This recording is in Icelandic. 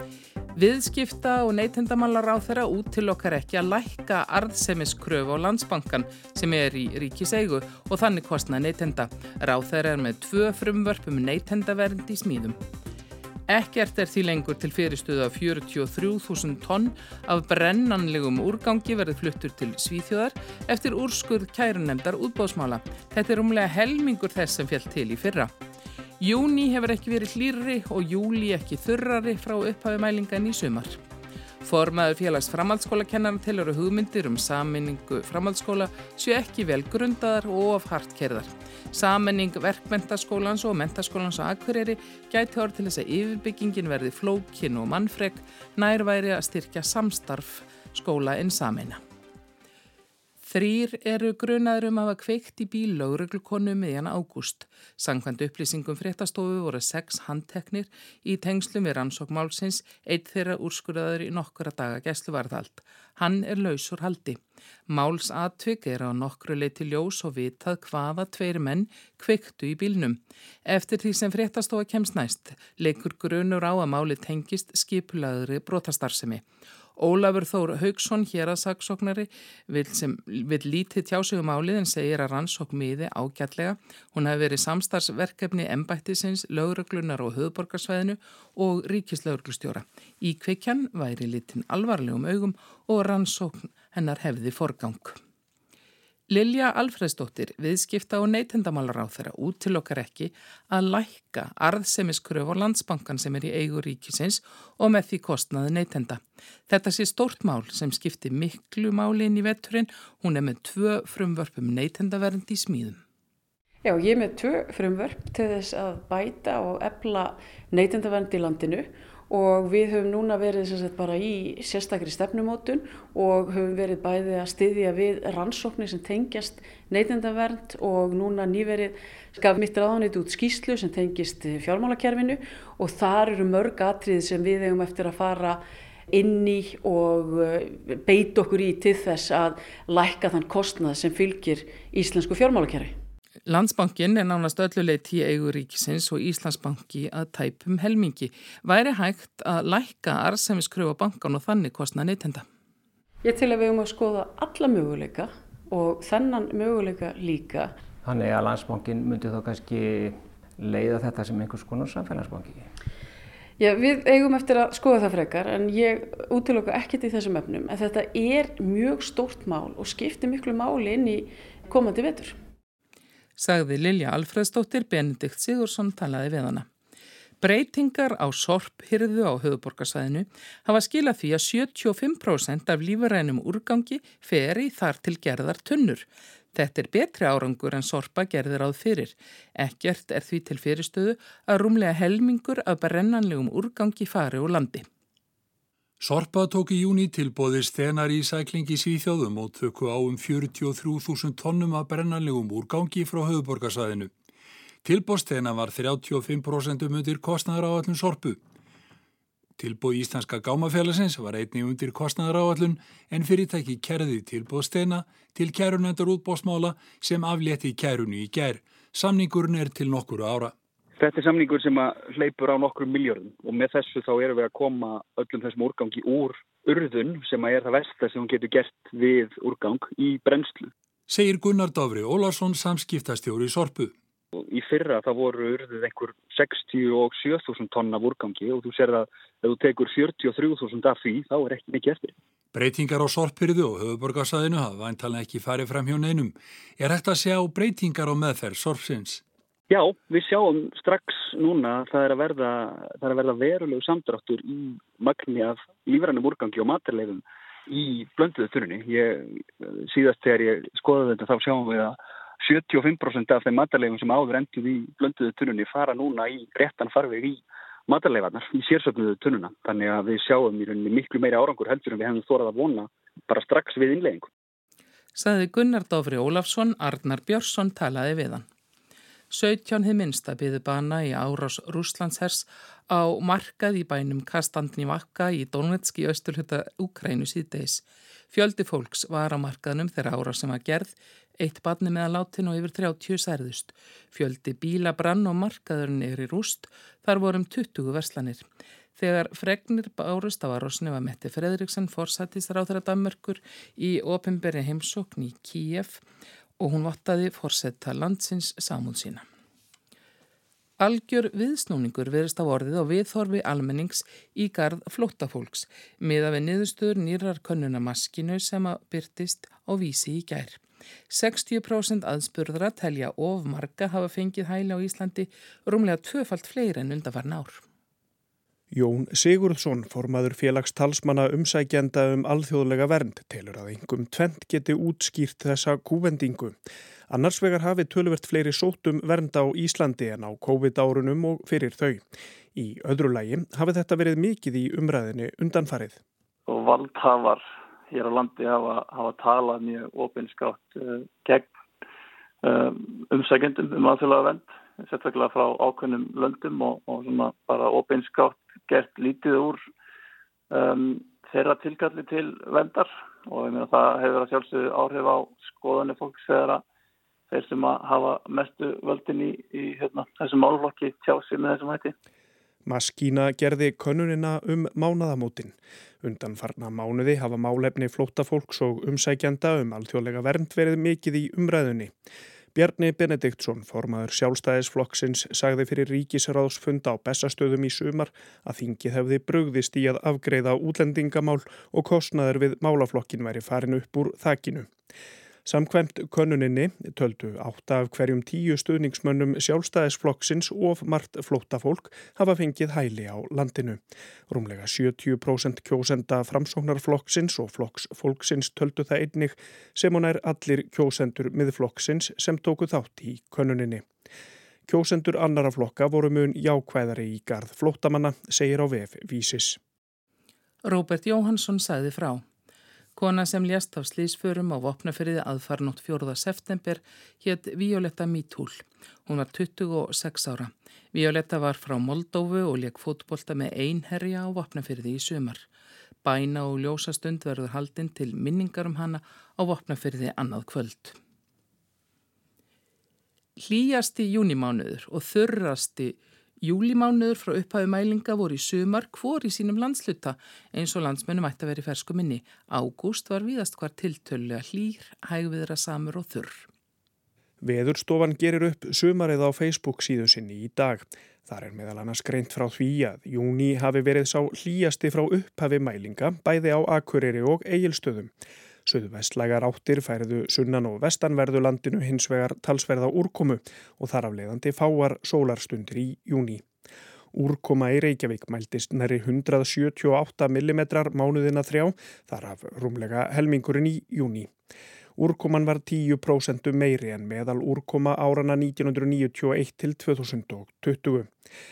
Viðskipta og neytendamallar á þeirra út til okkar ekki að lækka arðsemiskröfu á landsbankan sem er í ríkiseigu og þannig kostna neytenda. Ráð þeirra er með tvö frumvörpum neytendavernd í smíðum. Ekkert er því lengur til fyrirstuða 43.000 tonn af brennanlegum úrgangi verið fluttur til Svíþjóðar eftir úrskurð kærunemdar útbóðsmála. Þetta er umlega helmingur þess sem fjall til í fyrra. Júni hefur ekki verið hlýrri og júli ekki þurrari frá upphafi mælinga en í sumar. Formaður félags framhaldsskólakennar telur hugmyndir um saminningu framhaldsskóla séu ekki vel grundaðar og of hartkerðar. Saminning verkmentaskólans og mentaskólans á Akureyri gæti orð til þess að yfirbyggingin verði flókin og mannfreg nærværi að styrkja samstarf skóla en samina. Þrýr eru grunaður um að hafa kveikt í bíl lauruglukonu miðjan ágúst. Sangkvæmt upplýsingum fréttastofu voru sex handteknir í tengslum við rannsókmálsins, eitt þeirra úrskurðaður í nokkura daga gæsluvarðald. Hann er lausur haldi. Máls atvik er á nokkru leiti ljós og vitað hvaða tveir menn kveiktu í bílnum. Eftir því sem fréttastofa kemst næst, leikur grunur á að máli tengist skipulaðri brotastarsemi. Ólafur Þór Haugsson, hér að saksóknari, vil, vil lítið tjásugum álið en segir að rannsók miði ágætlega. Hún hefði verið samstarfsverkefni embættisins, lögreglunar og höfðborgarsvæðinu og ríkislauglustjóra. Í kveikjan væri litin alvarlegum augum og rannsókn hennar hefði forgang. Lilja Alfredsdóttir, viðskipta og neytendamálar á þeirra út til okkar ekki að lækka arðsemiskröf á landsbankan sem er í eigu ríkisins og með því kostnaði neytenda. Þetta sé stórt mál sem skipti miklu máli inn í vetturinn. Hún er með tvö frumvörpum neytendavernd í smíðum. Já, ég er með tvö frumvörp til þess að bæta og ebla neytendavernd í landinu og við höfum núna verið sagt, bara í sérstakri stefnumótun og höfum verið bæði að styðja við rannsóknir sem tengjast neytendavernd og núna nýverið gaf mitt ráðanit út skýslu sem tengist fjármálakerfinu og þar eru mörg atrið sem við hefum eftir að fara inn í og eh, beit okkur í til þess að lækka þann kostnað sem fylgir íslensku fjármálakerfi. Landsbankin er nánast öllulegt í eiguríkisins og Íslandsbanki að tæpum helmingi. Væri hægt að lækka arðsæmiskröfu á bankan og þannig kostna neytenda? Ég til að við höfum að skoða alla möguleika og þennan möguleika líka. Þannig að Landsbankin myndi þá kannski leiða þetta sem einhvers konar samfélagsbanki? Já, við eigum eftir að skoða það frekar en ég útiloka ekkert í þessum efnum en þetta er mjög stórt mál og skiptir miklu máli inn í komandi vetur sagði Lilja Alfredsdóttir, Benedikt Sigursson talaði við hana. Breytingar á sorphyrðu á höfuborgarsvæðinu hafa skilað því að 75% af lífarænum úrgangi feri þar til gerðar tunnur. Þetta er betri árangur en sorpa gerðir áð fyrir. Ekkert er því til fyrirstöðu að rúmlega helmingur af brennanlegum úrgangi fari úr landi. Sorpa tók í júni tilbóði stenar í sæklingi Svíþjóðum og tökku á um 43.000 tonnum af brennanlegum úrgangi frá höfuborgarsæðinu. Tilbóðstena var 35% um undir kostnæðar á allum sorpu. Tilbóð Íslandska gámafélagsins var einnig undir kostnæðar á allum en fyrirtæki kerði tilbóðstena til kærunendar útbóðsmála sem aflétti kærunu í gær. Samningurinn er til nokkuru ára. Þetta er samningur sem hleypur á nokkrum miljörðum og með þessu þá erum við að koma öllum þessum úrgangi úr urðun sem er það versta sem hún getur gert við úrgang í brennslu. Segir Gunnar Dófri Ólarsson samskiptastjóri í Sorpu. Í fyrra það voru urðuð einhver 60 og 7000 tonna úrgangi og þú ser að ef þú tekur 43.000 af því þá er ekki mikið eftir. Breytingar á sorpyrðu og höfuborgarsæðinu hafa vantalega ekki farið fram hjá neinum. Er hægt að sjá breytingar á meðferð sorpsins? Já, við sjáum strax núna það er að verða, er að verða verulegu samdráttur í magni af lífrænum úrgangi og maturleifum í blönduðu þurrunni. Síðast þegar ég skoða þetta þá sjáum við að 75% af þeim maturleifum sem áður endur í blönduðu þurrunni fara núna í réttan farveg í maturleifarnar, í sérsöfnuðu þurruna. Þannig að við sjáum í rauninni miklu meiri árangur heldur en við hefum þórað að vona bara strax við innleggingu. Saði Gunnar Dófri Ólafsson, Arnar Björnsson talaði við hann. 17 hið minnsta byðu bana í árás Rúslandshers á markað í bænum Kastandnivakka í Donetski austurhuta Ukrænu síðdeis. Fjöldi fólks var á markaðnum þegar árás sem að gerð, eitt barni meðan látin og yfir 30 særðust. Fjöldi bíla brann og markaðurinn er í rúst, þar vorum 20 verslanir. Þegar fregnir bárust á Arosni var Mette Fredriksson forsættisra á þeirra Danmörkur í ofinberi heimsókn í Kíef og hún vottaði fórsetta landsins samúð sína. Algjör viðsnúningur verist á orðið og viðþorfi almennings í garð flóttafólks með að við niðurstöður nýrar könnunamaskinu sem að byrtist á vísi í gær. 60% aðspurðra telja of marga hafa fengið hæli á Íslandi rúmlega tvöfalt fleiri en undarfarn ár. Jón Sigurðsson, formaður félagstalsmanna umsækjenda um alþjóðlega vernd, telur að engum tvent geti útskýrt þessa kúvendingu. Annars vegar hafi tölvert fleiri sótum vernd á Íslandi en á COVID-árunum og fyrir þau. Í öðru lægi hafi þetta verið mikið í umræðinni undanfarið. Og valdhafar hér á landi hafa, hafa talað mjög ofinskátt uh, gegn uh, umsækjendum um alþjóðlega vernd sérstaklega frá ákveðnum löndum og, og svona bara opinskátt gert lítið úr um, þeirra tilkalli til vendar og ég meina það hefur að sjálfsögðu áhrif á skoðanir fólks að þeir sem að hafa mestu völdin í, í hérna, þessum málflokki tjási með þessum hætti. Maskína gerði konunina um mánaðamótin. Undan farna mánuði hafa málefni flótafólks og umsækjanda um alþjóðlega vernd verið mikið í umræðunni. Bjarni Benediktsson, formaður sjálfstæðisflokksins, sagði fyrir ríkisráðsfund á bestastöðum í sumar að þingið hefði brugðist í að afgreiða útlendingamál og kostnaður við málaflokkin væri farin upp úr þakkinu. Samkvæmt könuninni töldu átta af hverjum tíu stuðningsmönnum sjálfstæðisflokksins of margt flóttafólk hafa fengið hæli á landinu. Rúmlega 70% kjósenda framsóknarflokksins og flokksfólksins töldu það einnig sem hún er allir kjósendur miðflokksins sem tóku þátt í könuninni. Kjósendur annara flokka voru mun jákvæðari í garð flóttamanna, segir á VF Vísis. Róbert Jóhansson sagði frá. Kona sem lést af slísförum á vopnafyrði aðfarnótt 4. september hétt Violetta Mítúl. Hún var 26 ára. Violetta var frá Moldófu og leik fótbolta með einherja á vopnafyrði í sumar. Bæna og ljósastund verður haldinn til minningar um hana á vopnafyrði annað kvöld. Hlýjasti júnimánuður og þurrasti Júlimánuður frá upphafi mælinga voru í sumar hvor í sínum landsluta eins og landsmennum ætti að vera í fersku minni. Ágúst var víðast hvar tiltölu að hlýr, hægviðra samur og þurr. Veðurstofan gerir upp sumarið á Facebook síðu sinni í dag. Þar er meðal annars greint frá því að júni hafi verið sá hlýjasti frá upphafi mælinga bæði á Akureyri og Egilstöðum. Suðvestlægar áttir færiðu sunnan og vestanverðu landinu hins vegar talsverða úrkomu og þar af leiðandi fáar sólarstundir í júni. Úrkoma í Reykjavík mæltist næri 178 mm mánuðina þrjá, þar af rúmlega helmingurinn í júni. Úrkoman var 10% meiri en meðal úrkoma árana 1991 til 2020.